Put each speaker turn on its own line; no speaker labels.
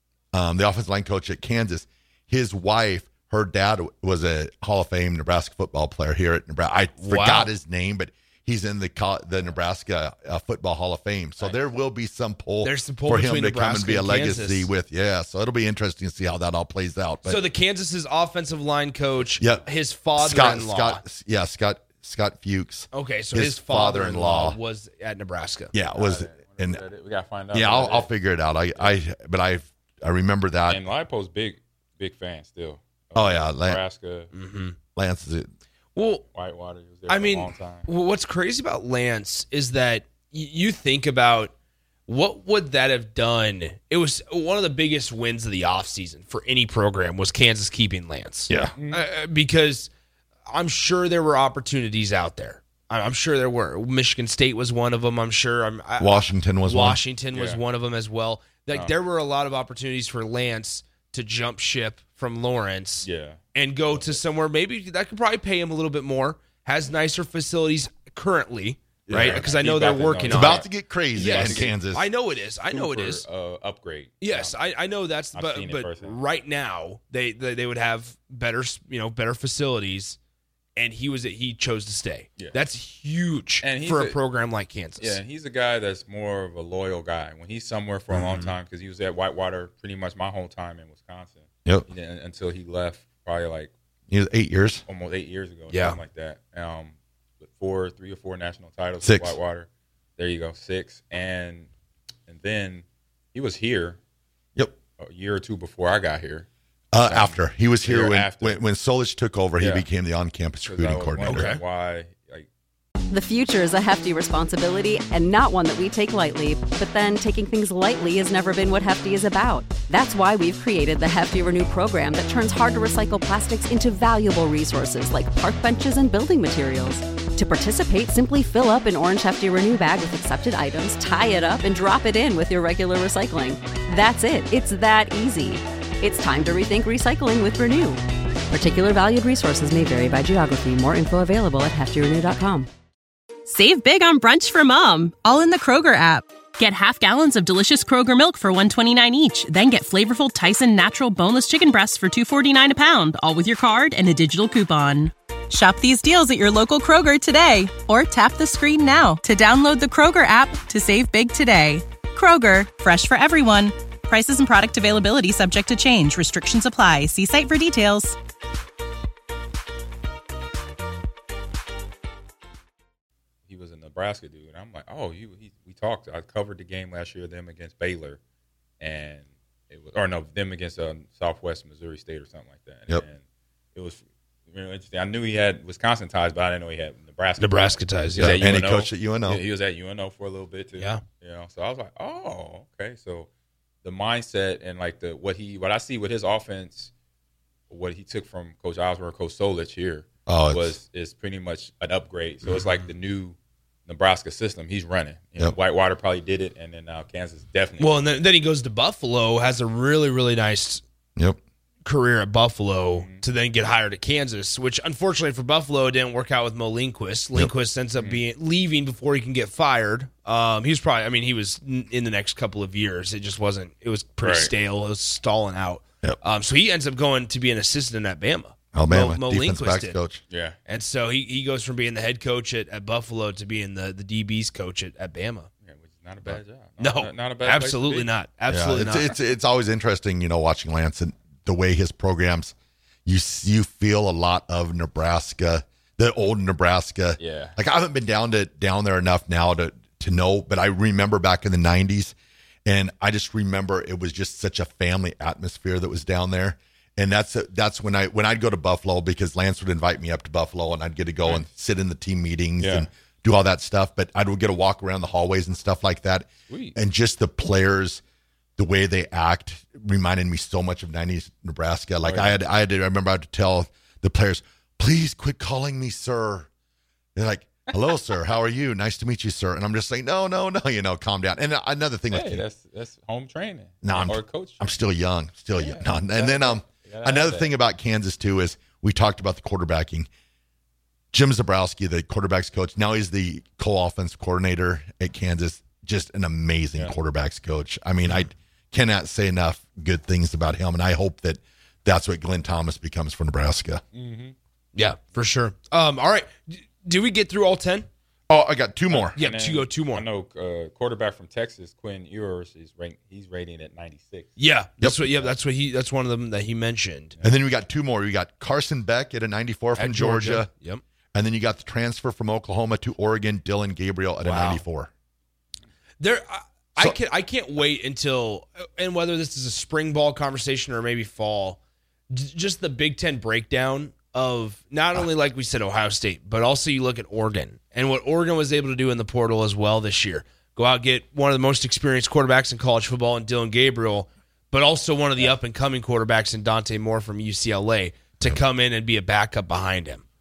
um, the offensive line coach at Kansas, his wife, her dad was a Hall of Fame Nebraska football player here at Nebraska. I forgot his name, but he's in the col- the Nebraska uh, Football Hall of Fame. So there will be some pull,
There's some pull
for him to
between
come and
Nebraska
be a
and
legacy
Kansas.
with. Yeah, so it'll be interesting to see how that all plays out. But
so the Kansas's offensive line coach,
Yep.
his
Scott,
father-in-law.
Scott, yeah, Scott, Scott Fuchs.
okay, so
his
his,
father-in-law
father-in-law, was at Nebraska.
Yeah,
Uh,
was and
That it- We gotta find out.
yeah,
what
I'll,
it
I'll
is.
figure it out. I, I, but I, I remember that.
And Lipo's big, big fan still. of
Oh, yeah, Lan-
Nebraska,
Lance is it.
Well,
Whitewater. He was there
I
for
mean,
a long time.
w- what's crazy about Lance is that y- you think about what would that have done? It was one of the biggest wins of the offseason for any program was Kansas keeping Lance.
Yeah.
Uh, because I'm sure there were opportunities out there. I- I'm sure there were. Michigan State was one of them. I'm sure. I'm, I,
Washington was one.
Washington was
Yeah.
one of them as well. Like there were a lot of opportunities for Lance to jump ship from Lawrence
Yeah.
and go to somewhere maybe that could probably pay him a little bit more, has nicer facilities currently, right? Because I
He's
know they're
about to
working
know.
on
It's
About
it.
to get crazy
Yes.
in Kansas.
I know it is. I know it
Super,
is.
Uh, upgrade.
Yes, I, I know that's
Um, I've seen
but but
it firsthand.
right now they, they they would have better you know better facilities, and he was he chose to stay.
Yeah.
That's huge
And he's
for a,
a-
program like Kansas.
Yeah, and he's a guy that's more of a loyal guy. When he's somewhere for a long time, because he was at Whitewater pretty much my whole time in Wisconsin
Yep.
you know, until he left probably like
He was eight years.
almost eight years ago,
Yeah.
something like that. Um, with four, three or four national titles.
Six.
With Whitewater. There you go, six, and and then he was here
Yep.
a year or two before I got here.
Uh, after he was here
Year
when,
after.
when when Solich took over, he
Yeah.
became the on-campus
'cause I
recruiting
was
coordinator.
wondering
Okay.
Why? Like,
The future is a hefty responsibility and not one that we take lightly, but then taking things lightly has never been what Hefty is about. That's why we've created the Hefty Renew program that turns hard to recycle plastics into valuable resources like park benches and building materials. To participate, simply fill up an orange Hefty Renew bag with accepted items, tie it up, and drop it in with your regular recycling. That's it, it's that easy. It's time to rethink recycling with Renew. Particular valued resources may vary by geography. More info available at heftyrenew.com.
Save big on brunch for mom, all in the Kroger app. Get half gallons of delicious Kroger milk for 129 each, then get flavorful Tyson natural boneless chicken breasts for 249 a pound, all with your card and a digital coupon. Shop these deals at your local Kroger today or tap the screen now to download the Kroger app to save big today. Kroger, fresh for everyone. Prices and product availability subject to change. Restrictions apply. See site for details.
he was a Nebraska dude. And I'm like, oh, you he, we talked. I covered the game last year, them against Baylor, and it was or no, them against uh, Southwest Missouri State or something like that.
Yep.
And it was really interesting. I knew he had Wisconsin ties, but I didn't know he had Nebraska.
Nebraska ties, yeah.
was
And he coached at UNO.
Yeah, He was at UNO for a little bit too.
Yeah.
you know. So I was like, oh, okay. So the mindset and like the what he what I see with his offense, what he took from Coach Osborne, Coach Solich here
Oh, it's-
was is pretty much an upgrade. So it's
Mm-hmm.
like the new Nebraska system he's running. You know,
Yep.
Whitewater probably did it, and then now Kansas definitely.
Well, and then, then he goes to Buffalo, has a really, really nice
Yep.
career at Buffalo to then get hired at Kansas, which unfortunately for Buffalo it didn't work out with Mo Linquist. Linquist ends up being leaving before he can get fired. Um, he was probably, I mean, he was n- in the next couple of years. It just wasn't. It was pretty
Right.
stale. It was stalling out.
Yep.
Um, so he ends up going to be an assistant at Bama.
Alabama
Mo, Mo
defense
Lindquist
backs
did.
coach.
yeah,
And so he, he goes from being the head coach at, at Buffalo to being the, the DB's coach at, at Bama.
yeah, which is not a bad job.
No,
not, not a bad. place to
absolutely
be.
not.
Yeah,
Absolutely
it's,
not.
it's it's always interesting, you know, watching Lance and the way his programs. You s- you feel a lot of Nebraska, the old Nebraska.
Yeah.
Like I haven't been down to down there enough now to to know, but I remember back in the '90s, and I just remember it was just such a family atmosphere that was down there. And that's that's when I when I'd go to Buffalo because Lance would invite me up to Buffalo and I'd get to go and sit in the team meetings
Yeah.
and do all that stuff. But I'd get to walk around the hallways and stuff like that
Sweet.
and just the players the way they act reminded me so much of '90s Nebraska.
Oh,
Like I had, I had to. I remember I had to tell the players, "Please quit calling me sir." They're like, "Hello, sir. How are you? Nice to meet you, sir." And I'm just like, "No, no, no. You know, calm down." And another thing with
Hey,
you,
that's that's home training.
No, I'm-
or coach.
I'm still young, still
Yeah,
young. No, and then um,
You gotta have
another
that.
thing about Kansas too is we talked about the quarterbacking. Jim Zabrowski, the quarterbacks coach, now he's the co-offense coordinator at Kansans. Just an amazing quarterbacks coach. I mean, I cannot say enough good things about him, and I hope that that's what Glenn Thomas becomes for Nebraska.
Yeah, for sure. Um, all right. D- did we get through all ten?
Oh, I got two more.
Yeah,
And
two
then
go two more.
I know uh, quarterback from Texas, Quinn Ewers, is ranked. He's rating at 96.
Yeah, that's what. Yeah, that's what he. That's one of them that he mentioned
And then we got two more. We got Carson Beck at a 94 from
At
Georgia,
Yep.
and then you got the transfer from Oklahoma to Oregon, Dylan Gabriel at a 94.
There, I, I can I can't wait until and whether this is a spring ball conversation or maybe fall, j- just the Big Ten breakdown of not only like we said Ohio State, but also you look at Oregon and what Oregon was able to do in the portal as well this year. Go out get one of the most experienced quarterbacks in college football in Dylan Gabriel, but also one of the up and coming quarterbacks in Dante Moore from UCLA to come in and be a backup behind him.